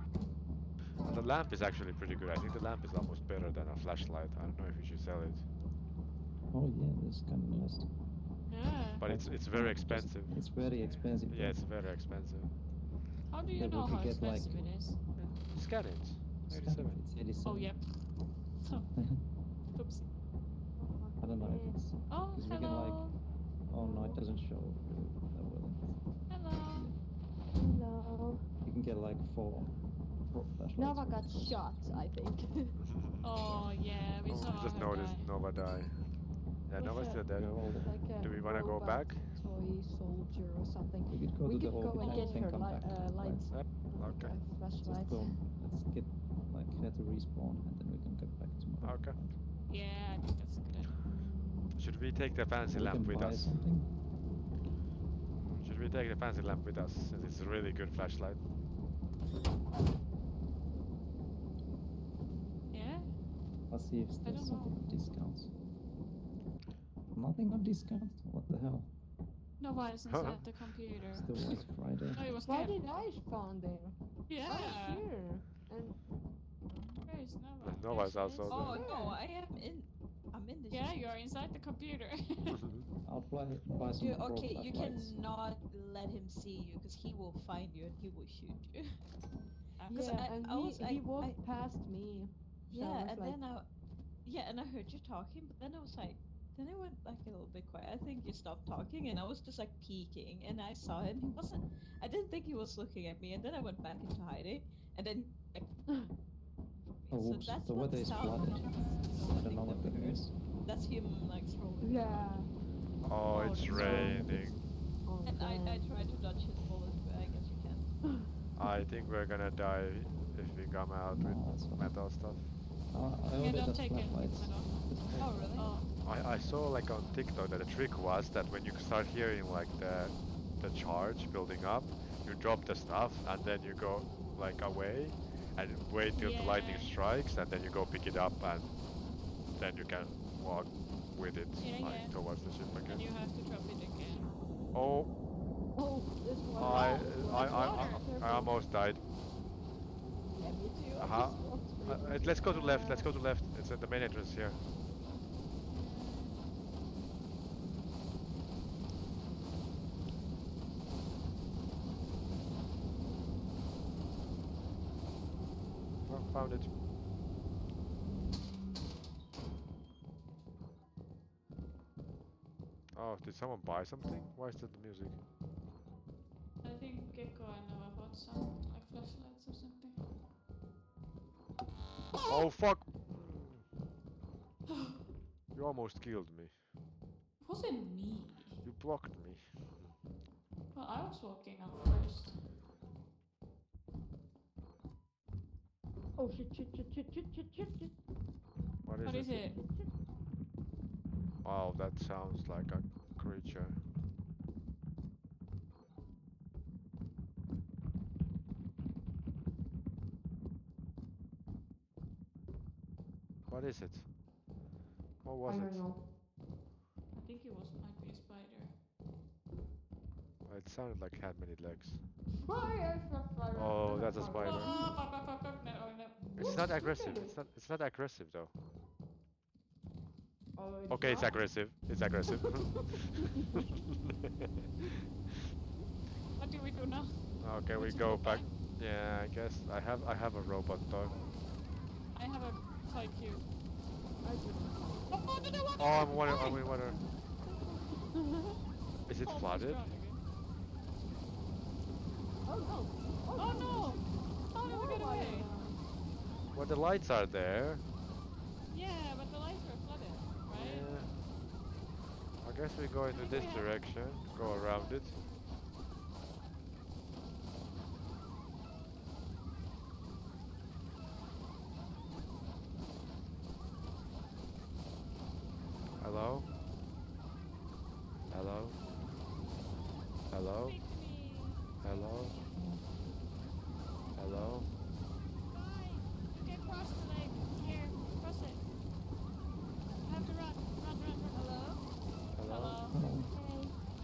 And the lamp is actually pretty good. I think the lamp is almost better than a flashlight. I don't know if you should sell it, Oh yeah, this kind of nice. yeah. but it's it's very expensive. It's very expensive. Yeah, it's very expensive. How do you Yeah, know how get, like, expensive it is? Scan it. 87. It's 87. Oh, yep. Oopsie. I don't know if it's. Oh, 'Cause we can, hello. like- Oh no, it doesn't show that well. Hello. Hello. You can get like four, four. Nova got shot, I think. Oh, yeah, we Oh, saw we just noticed die. Nova die. Yeah, Was Nova's still dead. Like Do we wanna go back? Toy soldier or something. We could go we to the could go and get her come li- back. uh, right? Lights. Yep, like okay. a Just flashlight. go. Let's get like her to respawn and then we can get back tomorrow. Okay. right? Yeah, I think that's a good idea. Should we take the fancy We lamp can with buy us? something. Should we take the fancy lamp with us? Since it's a really good flashlight. Yeah? Let's see if there's something know. on discounts. Nothing on discount? What the hell? No, why isn't Huh? at the computer? Still was Friday. Oh, it was Why did I spawn there? Yeah. I'm here. And Where is Nova? And Nova's There she also there. Oh Yeah. no, I am in. I'm in the. Yeah, ship. you're inside the computer. I'll buy, buy some You, okay, you flashlights. cannot let him see you because he will find you and he will shoot you. Ah. Yeah, I- and I he, was- he I- walked I- past me. So Yeah, and like, then I, yeah, and I heard you talking, but then I was like, then I went like a little bit quiet. I think you stopped talking, and I was just like peeking, and I saw him. He wasn't. I didn't think he was looking at me, and then I went back into hiding, and then. Like, Oh, so whoops, that's the what weather is flooded. I don't know that what we that That's him like scrolling. yeah. oh, Oh, it's no. raining. Oh, And I, I damn. tried to dodge his bullets, but I guess you can. I think we're gonna die if we come out with No, that's metal stuff. Uh, I Yeah, don't take it. flashlights. Just take Oh, really? Oh. I, I saw like on TikTok that the trick was that when you start hearing like the the charge building up, you drop the stuff and then you go like away and wait till the lightning strikes and then you go pick it up and then you can walk with it Yeah, like yeah. towards the ship And again. you have to drop it again. Oh, Oh, this one. I, Oh, I, I. I, I almost died. Yeah, me too. Uh-huh. Uh, straight uh, into let's go to left. Let's go to left. It's at the main entrance here. Well, found it. Oh, did someone buy something? Why is that the music? I think Gecko and I bought some like flashlights or something. Oh fuck! You almost killed me. It wasn't me. You blocked me. Well, I was walking up first. Oh shit, shit, shit, shit, shit, shit, shit, shit. What is What it? is it? Wow, that sounds like a creature. What is it? What was I it? don't know. I think it was might be a spider. It sounded like it had many legs. Fire, fire, fire, Oh, that's a fire. spider. Not aggressive. It's not. It's not aggressive though. Oh, Okay, it's aggressive. It's aggressive. What do we do now? okay, we Which go is back. okay. Yeah, I guess I have. I have a robot dog. I have a toy cube. I didn't. Oh, oh, no, no, oh, water! Oh, I'm in water. Why? I'm in water. Is it oh, Almost flooded? Oh no. Oh no! How did we get no, I away? don't know. Well, the lights are there. Yeah, but the lights are flooded, right? Yeah. I guess we go into this direction, go around it. Hello? Hello? Hello? Speak to me. Hello? Hello? Bye. You can cross the lake. Here, cross it. You have to run, run, run, run. Hello? Hello? Hello. Hey.